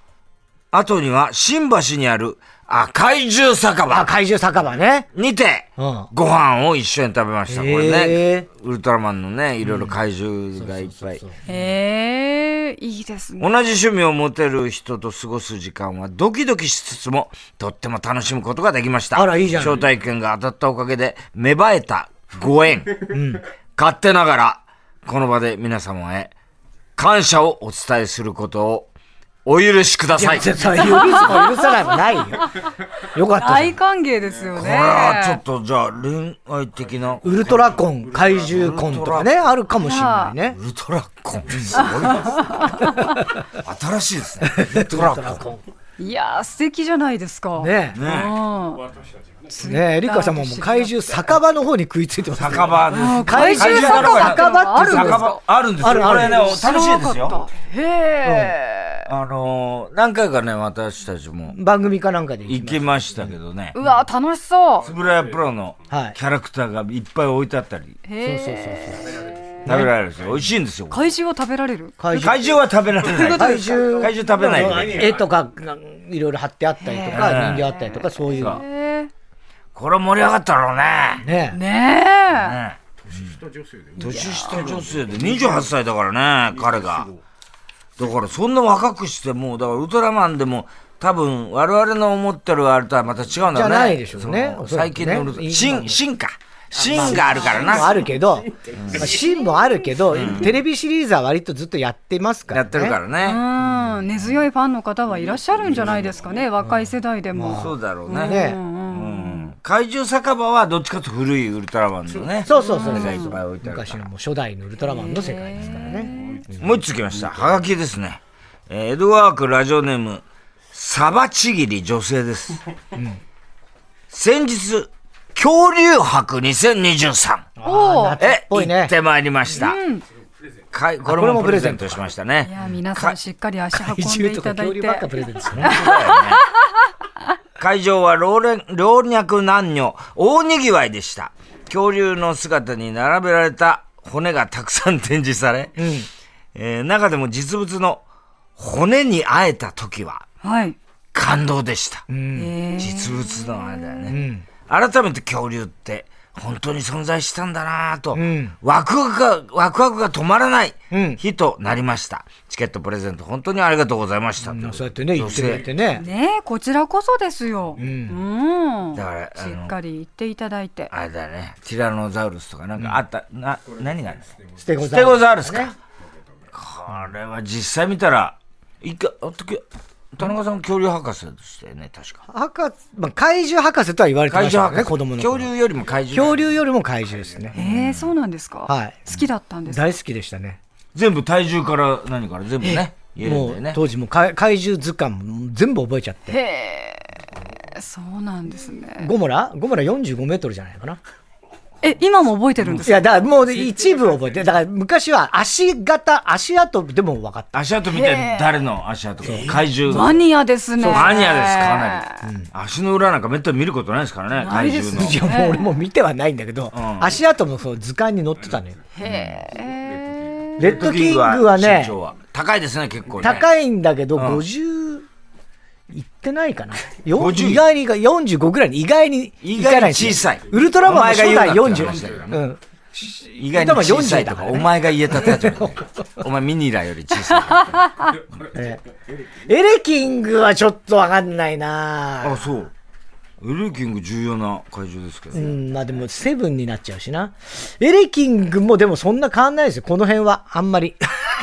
後には新橋にある赤い獣酒あ、場怪獣酒場ね。にて、うんご飯を一緒に食べました。これねへ、ウルトラマンのね、いろいろ怪獣がいっぱい。ええ、いいですね。同じ趣味を持てる人と過ごす時間はドキドキしつつも、とっても楽しむことができました。あらいいじゃない招待券が当たったおかげで、芽生えたご縁。勝手ながら、この場で皆様へ、感謝をお伝えすることを、お許しください。こ絶れ対許すも許さないもないよ。よかったじゃ大ん。歓迎ですよね。はちょっと、じゃあ、恋愛的な、ウルトラコン、怪獣コンとかね、あるかもしれないね。ウルトラ コン。すごいです。新しいですね。ウルトラウ ルトラココン。いやー、素敵じゃないですか。。ねうねん。え、ねえ、リカ様も怪獣酒場の方に食いついてますね。酒場です。怪獣酒場怪獣って酒場酒酒場場あるんですよ。あるあるこれね、楽しいです知らなかよっ。た。へえ。あのー、何回かね、私たちも番組かなんかで行行ききましたけどねう、わー、楽しそう。つぶらやプロのキはいャラクターがいっぱい置いてあったり、へそうえ。食べられるんですよ。美味しいんですよ。怪獣を食べられる。怪怪獣は食べられない。怪獣怪獣食べないで。絵とかなんいろいろ貼ってあったりとかへー人形あったりとかそういうへえ。これ盛り上がったろうね。ねねえ。年下女性で28歳だからね、彼が。だからそんな若くしてもう、だからウルトラマンでも、多分我々の思ってるあれとはまた違うんだろうね。じゃないでしょうねそのおそら最くね近のウルトラ、今芯、の芯か。芯があるからな。もあるけど、まあ、芯もあるけど、テレビシリーズは割とずっとやってますからやねってるからね。うん、根強いファンの方はいらっしゃるんじゃないですかね、若い世代でも。そうだろうね。ねうん怪獣酒場はどっちかというと古いウルトラマンのね。そうそうそうそそれがいっぱい置いうてあるから昔のもう初代のウルトラマンの世界ですからねもう一つ来ました。はがきですね。えーエドワークラジオネーム、サバちぎり女性です。先日、恐竜博2023。あー夏っえ、ぽい行ねってまいりました。かいこれこれももププレレゼゼンントトしましたいね。や、皆さんしっかり足怪運んで獣いとたかだ恐い竜てばっ。かプレゼント ですね会場は老若老若男女、大にぎわいでした。恐竜の姿に並べられた骨がたくさん展示され、えー中でも実物の骨に会えた時ははい。感動でした。へー実物のあれだよね。改めて恐竜って本当に存在したんだなぁと、ワクワクが、ワクワクが止まらない日となりました。チケットプレゼント本当にありがとうございました。うんそうやってね言ってくれてねねえ、こちらこそですよ。うん。だからあしのっかり言っていただいて。あれだね、ティラノザウルスとかなんかあった、な、何があるんですかステゴステゴザザウルスか。これは実際見たら、一回、あとき田中さん恐竜博士でしたよね、確か。博士、まあ、怪獣博士とは言われてま怪した獣よ博士。ね子供の頃恐竜よりも怪獣。恐。竜よりも怪獣ですねえー、そうなんですか。はい好きだったんですか。大好きでしたね全部体重から何から全部ね、言えるんもだようね。当時もう怪怪獣図鑑も全部覚えちゃってへえ。そうなんですね。ゴモラゴモラ45メートルじゃないかな。え、今も覚えてるんでいすかや、だからもう一部覚えて、だから昔は足型、足跡でも分かった。足跡見て誰の足跡か怪獣マニアですね。マニアですかなり、足の裏なんかめったに見ることないですからねない怪です獣のいや、もう俺も見てはないんだけど、ん足跡もそう図鑑に載ってたのよ。へえ。レッドキングはね身、長は高いですね結構ねい高いんだけど、50、いってない かな。よ50意外にいか、45ぐらいに意外に意か外なに小さいウルトラマンの初代お前が言うなって話だよ40。うん。意外に小さいとかでも40だからねお前が言えた立場でお前ミニラより小さいエレキングはちょっとわかんないなあそうエレキング重要な怪獣ですけど、うん、まあでも、セブンになっちゃうしな。エレキングもでもそんな変わんないですよ。この辺は、あんまり。